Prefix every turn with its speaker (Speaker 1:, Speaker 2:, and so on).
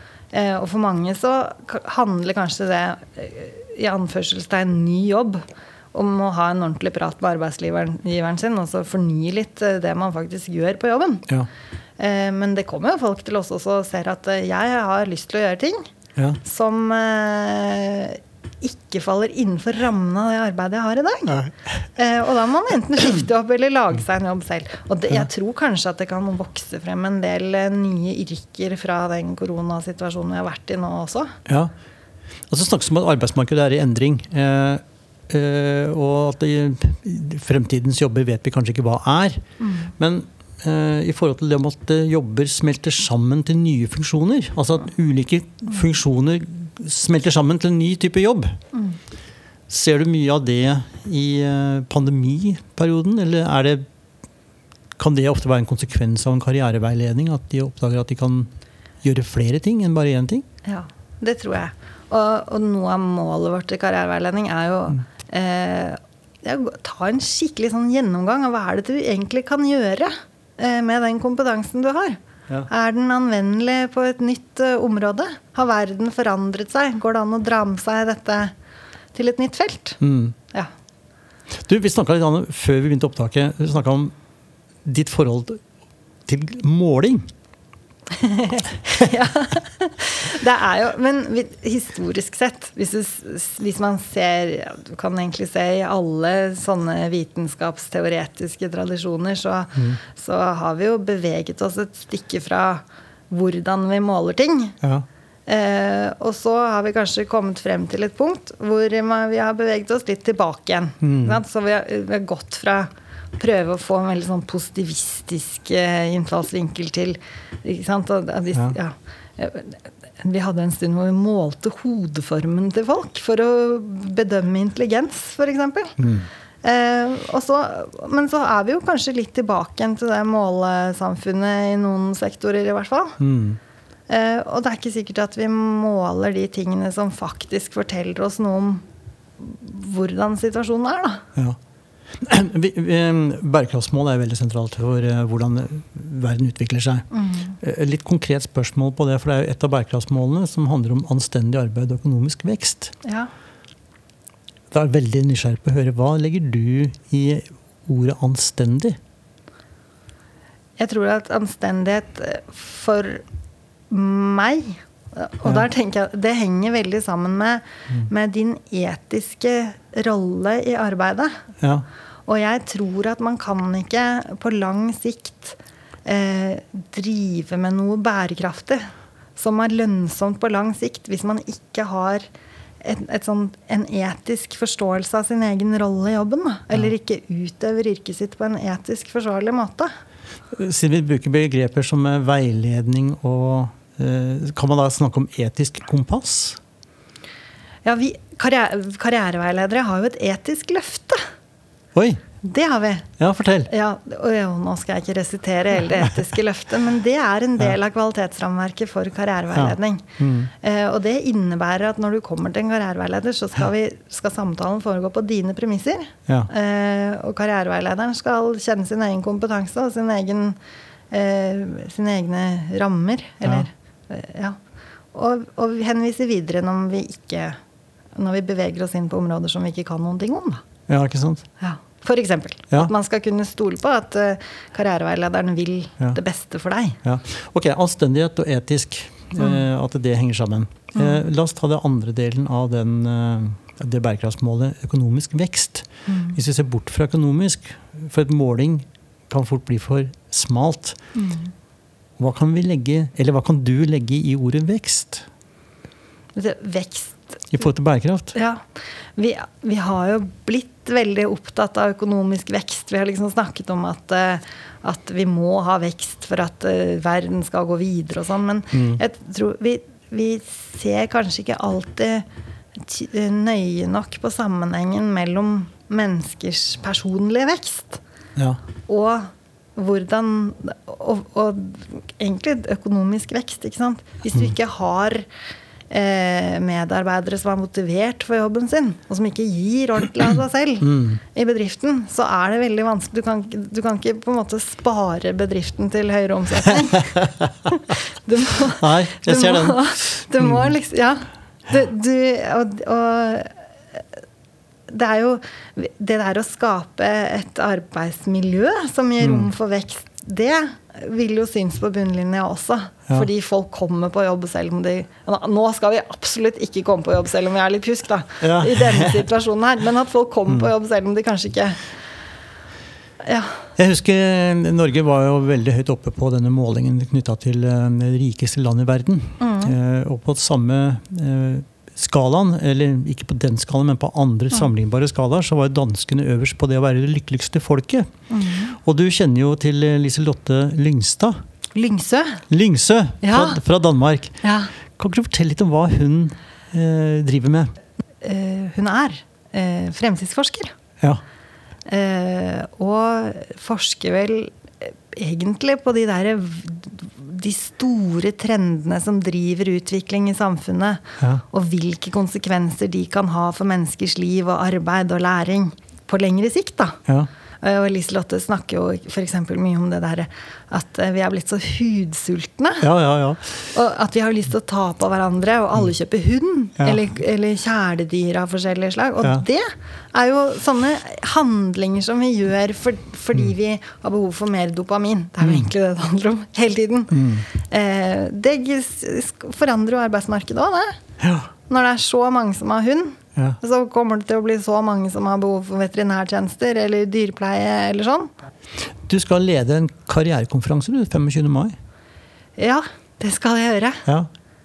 Speaker 1: Eh, og for mange så handler kanskje det eh, i anførselstegn ny jobb om å ha en ordentlig prat med arbeidsgiveren sin, og så fornye litt eh, det man faktisk gjør på jobben.
Speaker 2: Ja.
Speaker 1: Eh, men det kommer jo folk til oss også og ser at jeg har lyst til å gjøre ting
Speaker 2: Ja.
Speaker 1: som eh, ikke faller innenfor rammen av det arbeidet jeg har i dag. Eh, og da må man enten skifte opp eller lage seg en jobb selv. Og det, jeg tror kanskje at det kan vokse frem en del eh, nye yrker fra den koronasituasjonen vi har vært i nå også.
Speaker 2: Ja. Og så snakkes om at arbeidsmarkedet er i endring. Eh, eh, og at det, fremtidens jobber vet vi kanskje ikke hva er. Men eh, i forhold til det om at eh, jobber smelter sammen til nye funksjoner, altså at ulike funksjoner smelter sammen til en ny type jobb. Ser du mye av det i eh, pandemiperioden, eller er det kan det ofte være en konsekvens av en karriereveiledning? At de oppdager at de kan gjøre flere ting enn bare én ting?
Speaker 1: Ja, det tror jeg. Og, og noe av målet vårt i karriereveiledning er jo eh, det er ta en skikkelig sånn gjennomgang av hva er det du egentlig kan gjøre eh, med den kompetansen du har.
Speaker 2: Ja.
Speaker 1: Er den anvendelig på et nytt eh, område? Har verden forandret seg? Går det an å dra med seg dette til et nytt felt?
Speaker 2: Mm.
Speaker 1: Ja.
Speaker 2: Du, vi snakka litt om, før vi begynte opptaket. Vi om ditt forhold til måling.
Speaker 1: Ja. Det er jo Men historisk sett, hvis, du, hvis man ser Du kan egentlig se i alle sånne vitenskapsteoretiske tradisjoner, så, mm. så har vi jo beveget oss et stykke fra hvordan vi måler ting. Ja. Eh, og så har vi kanskje kommet frem til et punkt hvor vi har beveget oss litt tilbake igjen. Mm. Så vi har, vi har gått fra prøve å få en veldig sånn positivistisk eh, innfallsvinkel til ikke sant? Vi, ja. vi hadde en stund hvor vi målte hodeformen til folk for å bedømme intelligens, f.eks. Mm. Eh, så, men så er vi jo kanskje litt tilbake igjen til det målesamfunnet i noen sektorer, i hvert fall. Mm. Eh, og det er ikke sikkert at vi måler de tingene som faktisk forteller oss noe om hvordan situasjonen er, da. Ja.
Speaker 2: Bærekraftsmål er veldig sentralt for eh, hvordan verden utvikler seg. Mm. Eh, litt konkret spørsmål på det, for det er jo et av bærekraftsmålene som handler om anstendig arbeid og økonomisk vekst. Ja. Det er veldig nysgjerrig på å høre. Hva legger du i ordet anstendig?
Speaker 1: Jeg tror at anstendighet eh, for meg og der tenker jeg, Det henger veldig sammen med, mm. med din etiske rolle i arbeidet. Ja. Og jeg tror at man kan ikke på lang sikt eh, drive med noe bærekraftig som er lønnsomt på lang sikt, hvis man ikke har et, et sånt, en etisk forståelse av sin egen rolle i jobben. Da. Eller ikke utøver yrket sitt på en etisk forsvarlig måte.
Speaker 2: Siden vi bruker begreper som veiledning og Eh, kan man da snakke om etisk kompass?
Speaker 1: Ja, vi karriere, karriereveiledere har jo et etisk løfte.
Speaker 2: Oi.
Speaker 1: Det har vi.
Speaker 2: Ja, fortell.
Speaker 1: Ja, og nå skal jeg ikke resitere hele det etiske løftet, men det er en del av kvalitetsrammeverket for karriereveiledning. Ja. Mm. Eh, og det innebærer at når du kommer til en karriereveileder, så skal, vi, skal samtalen foregå på dine premisser. Ja. Eh, og karriereveilederen skal kjenne sin egen kompetanse og sin egen, eh, sine egne rammer. Eller Eh, ja. Og, og henvise videre når vi, ikke, når vi beveger oss inn på områder som vi ikke kan noen ting om. Da.
Speaker 2: Ja, ikke sant?
Speaker 1: Ja. For eksempel. Ja. At man skal kunne stole på at uh, karriereveilederen vil ja. det beste for deg.
Speaker 2: Ja. Ok, Anstendighet og etisk, mm. at det henger sammen. Mm. La oss ta det andre delen av den, det bærekraftsmålet, økonomisk vekst. Mm. Hvis vi ser bort fra økonomisk, for et måling kan fort bli for smalt. Hva kan vi legge, eller hva kan du legge i ordet vekst?
Speaker 1: Vekst
Speaker 2: I forhold til bærekraft?
Speaker 1: Ja. Vi, vi, har jo blitt veldig opptatt av økonomisk vekst. Vi har liksom snakket om at, eh, at vi må ha vekst for at uh, verden skal gå videre og sånn. Men mm. jeg tror vi, vi ser kanskje ikke alltid nøye nok på sammenhengen mellom menneskers personlige vekst ja. og hvordan og, og, egentlig økonomisk vekst, ikke sant. Hvis du mm. ikke har eh, medarbeidere som er motivert for jobben sin, og som ikke gir ordentlig av seg selv mm. i bedriften, så er det veldig vanskelig. Du kan, du kan, ikke på en måte spare bedriften til høyere omsetning.
Speaker 2: du må, Nei, jeg ser den.
Speaker 1: Du må mm. liksom Ja. Du, du og, og det er jo det der å skape et arbeidsmiljø som gir rom mm. for vekst, det vil jo synes på bunnlinja også. Ja. Fordi folk kommer på jobb selv om de Nå skal vi absolutt ikke komme på jobb selv om vi er litt pjusk, da. Ja. I denne situasjonen her. Men at folk kommer mm. på jobb selv om de kanskje ikke
Speaker 2: ja. Jeg husker Norge var jo veldig høyt oppe på denne målingen knytta til eh, det rikeste landet i verden. Mm. Eh, og på samme eh, skalaen, eller ikke på den skalaen, men på andre sammenlignbare skalaer, så var danskene øverst på det å være det lykkeligste folket. Mm. Og du kjenner jo til eh, Liselotte Lyngstad.
Speaker 1: Lyngsø.
Speaker 2: Lyngsø ja. fra, fra, Danmark. Ja. Kan ikke du fortelle litt om hva hun eh, driver med?
Speaker 1: Uh, hun er uh, fremtidsforsker. Ja. Uh, og forsker vel egentlig på de derre de store trendene som driver utvikling i samfunnet. Ja. Og hvilke konsekvenser de kan ha for menneskers liv og arbeid og læring på lengre sikt. da. Ja. Og Liselotte snakker jo f.eks. mye om det der at eh, vi er blitt så hudsultne.
Speaker 2: Ja, ja, ja.
Speaker 1: Og at vi har lyst til å ta på hverandre, og alle kjøper hund. Eller, eller kjæledyr av forskjellige slag. Og det er jo sånne handlinger som vi gjør for, fordi vi har behov for mer dopamin. Det er jo egentlig det det handler om hele tiden. Eh, det forandrer jo arbeidsmarkedet òg, det.
Speaker 2: ja.
Speaker 1: Når det er så mange som har hund,
Speaker 2: Ja.
Speaker 1: så kommer det til å bli så mange som har behov for veterinærtjenester eller dyrepleie eller sånn.
Speaker 2: Du skal lede en karrierekonferanse du, 25. mai.
Speaker 1: Ja, det skal jeg gjøre.
Speaker 2: Ja.